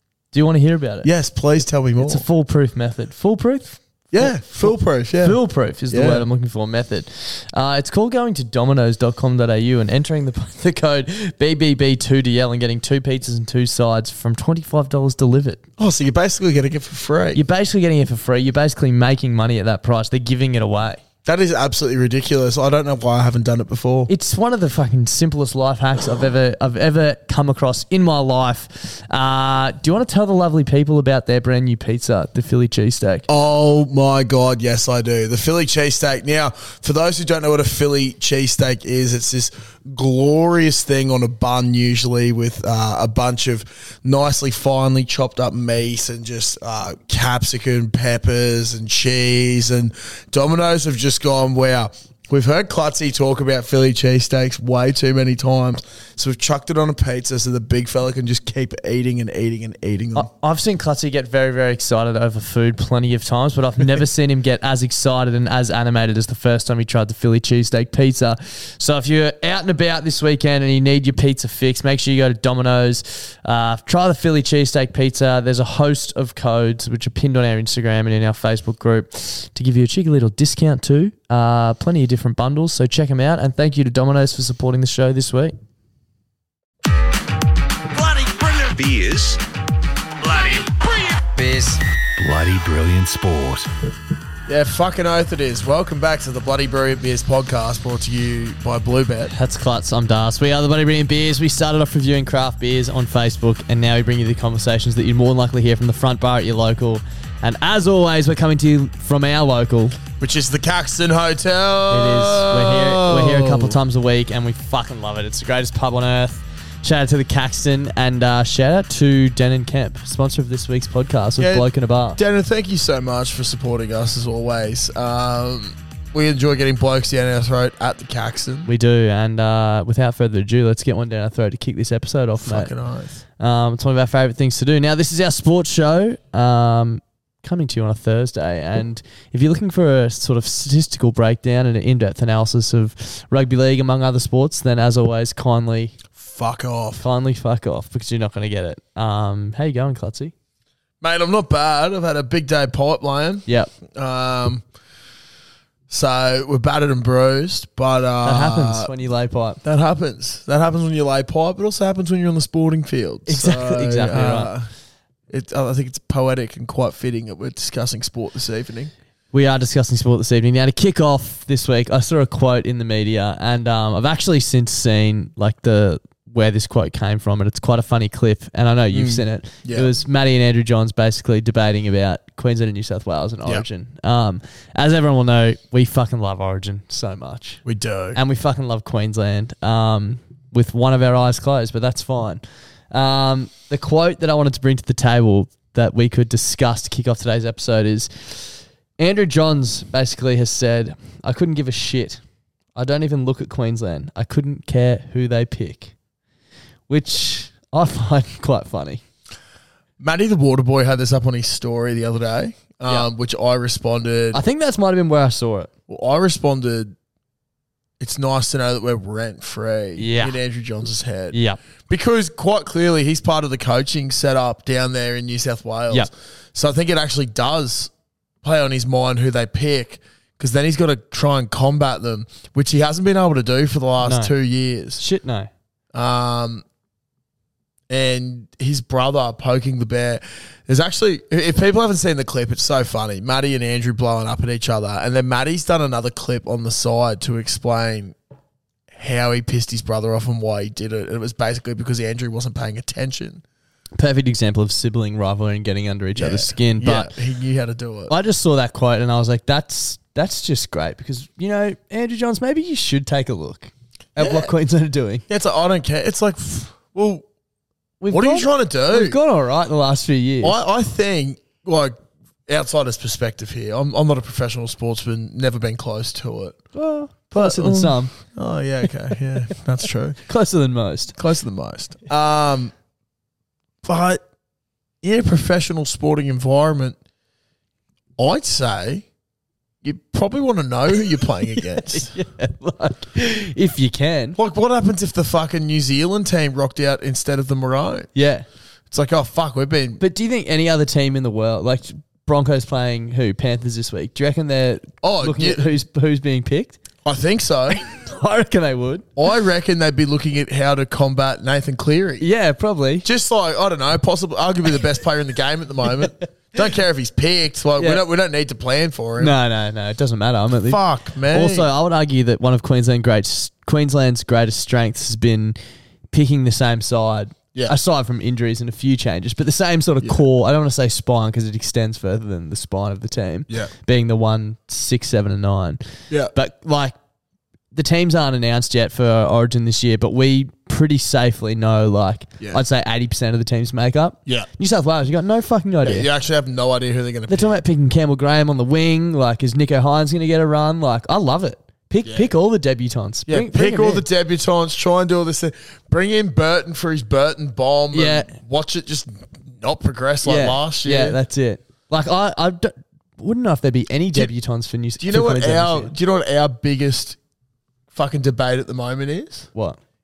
Do you want to hear about it? Yes, please tell me more. It's a foolproof method. Foolproof? yeah, foolproof. Yeah. Foolproof is the Yeah. word I'm looking for, method. Uh, it's called going to dominoes.com.au and entering the, the code BBB2DL and getting two pizzas and two sides from $25 delivered. oh, so you basically get to get for free. You're basically getting it for free. You're basically making money at that price. They're giving it away. That is absolutely ridiculous. I don't know why I haven't done it before. It's one of the fucking simplest life hacks I've ever I've ever come across in my life. Uh, do you want to tell the lovely people about their brand new pizza, the Philly cheesesteak? Oh my God, yes, I do. The Philly cheesesteak. Now, for those who don't know what a Philly cheesesteak is, it's this glorious thing on a bun, usually with uh, a bunch of nicely finely chopped up meat and just uh, capsicum, peppers, and cheese. And Domino's have just gone, wow. We've heard Klutzy talk about Philly cheesesteaks way too many times. So we've chucked it on a pizza so the big fella can just keep eating and eating and eating them. I- I've seen Clutzy get very, very excited over food plenty of times, but I've never seen him get as excited and as animated as the first time he tried the Philly cheesesteak pizza. So if you're out and about this weekend and you need your pizza fix, make sure you go to Domino's. Uh, try the Philly cheesesteak pizza. There's a host of codes which are pinned on our Instagram and in our Facebook group to give you a cheeky little discount too. Uh, plenty of different bundles, so check them out. And thank you to Domino's for supporting the show this week. Bloody brilliant beers. Bloody brilliant beers. Bloody brilliant sport. Yeah, fucking oath it is. Welcome back to the Bloody Brilliant Beers podcast brought to you by Bluebet. That's Klutz. I'm Das. We are the Bloody Brilliant Beers. We started off reviewing craft beers on Facebook, and now we bring you the conversations that you'd more than likely hear from the front bar at your local. And as always, we're coming to you from our local. It is. Which is the Caxton Hotel. We're here. We're here a Oh. couple times a week, and we fucking love it. It's the greatest pub on earth. Shout out to the Caxton, and uh, shout out to Denon Kemp, sponsor of this week's podcast with Yeah. Bloke in a Bar. Dana, thank you so much for supporting us as always. Um, we enjoy getting blokes down our throat at the Caxton. we do, and uh, without further ado, let's get one down our throat to kick this episode off, mate. Fucking oath. Um, it's one of our favourite things to do. Now, this is our sports show um, coming to you on a Thursday. And if you're looking for a sort of statistical breakdown and an in depth analysis of rugby league, among other sports, then as always, kindly, Fuck off. kindly fuck off because you're not going to get it. Um, how you going, Clutzy? Mate, I'm not bad. I've had a big day pipeline. Yep. Um, so we're battered and bruised, but uh, That happens when you lay pipe. That happens. That happens when you lay pipe. It also happens when you're on the sporting field. Exactly- exactly right. It, I think it's poetic and quite fitting that we're discussing sport this evening. We are discussing sport this evening. Now, to kick off this week, I saw a quote in the media, and um, I've actually since seen like the where this quote came from, and it's quite a funny clip. And I know you've seen it. Mm. Yeah. It was Maddie and Andrew Johns basically debating about Queensland and New South Wales and Yeah. Origin. Um, as everyone will know, we fucking love Origin so much, We do. and we fucking love Queensland um, with one of our eyes closed, but that's fine. Um, the quote that I wanted to bring to the table that we could discuss to kick off today's episode is Andrew Johns basically has said, I couldn't give a shit. I don't even look at Queensland. I couldn't care who they pick, which I find quite funny. Matty the Water Boy had this up on his story the other day, um, which I responded. I think that's might have been where I saw it. Well, I responded. It's nice to know that we're rent free Yeah. in Andrew Johns' head. Yeah. Because quite clearly he's part of the coaching setup down there in New South Wales. Yeah. So I think it actually does play on his mind who they pick because then he's got to try and combat them, which he hasn't been able to do for the last No. two years. Shit, no. Um, and his brother poking the bear. There's actually, if people haven't seen the clip, it's so funny. Maddie and Andrew blowing up at each other. And then Maddie's done another clip on the side to explain how he pissed his brother off and why he did it. And it was basically because Andrew wasn't paying attention. Perfect example of sibling rivalry and getting under each other's skin. Yeah, But he knew how to do it. I just saw that quote and I was like, that's that's just great because you know Andrew Johns, maybe you should take a look at what Queensland are doing. Yeah, it's like, I don't care. It's like, pff, well, We've what are you gone- trying to do? We've gone all right the last few years. I, I think, like, outsider's perspective here, I'm, I'm not a professional sportsman, never been close to it. Well, closer than um, some, Oh yeah, okay, yeah, that's true. closer than most. Closer than most. Um, but in a professional sporting environment, I'd say you probably want to know who you're playing against. Yeah, like if you can. Like, what happens if the fucking New Zealand team rocked out instead of the Maroon? Yeah. It's like, oh fuck, we've been. But do you think any other team in the world, like Broncos playing who Panthers this week? Do you reckon they're Oh, looking yeah. at who's who's being picked? I think so. I reckon they would. I reckon they'd be looking at how to combat Nathan Cleary. Yeah, probably. Just like I don't know, possibly arguably the best player in the game at the moment. Don't care if he's picked. Like Yeah. we don't, we don't need to plan for him. No, no, no. It doesn't matter. I'm at least. Fuck, man. Also, I would argue that one of Queensland greats, Queensland's greatest strengths has been picking the same side. Yeah. Aside from injuries and a few changes, but the same sort of core. I don't want to say spine because it extends further than the spine of the team. Yeah. Being the one, six, seven, and nine. Yeah. But like the teams aren't announced yet for Origin this year, but we pretty safely know like Yeah. I'd say eighty percent of the team's makeup. Yeah. New South Wales, you got no fucking idea. You actually have no idea who they're going to They're pick. talking about picking Campbell Graham on the wing. Like, is Nico Hines going to get a run? Like, I love it. Pick pick all the debutants. Yeah, Bring- bring pick 'em all in. the debutants, try and do all this thing. Bring in Burton for his Burton bomb. Yeah. And watch it just not progress like last year. Yeah, that's it. Like, I I don't, wouldn't know if there'd be any debutants for New. do you know what our do you know what our biggest fucking debate at the moment is? what?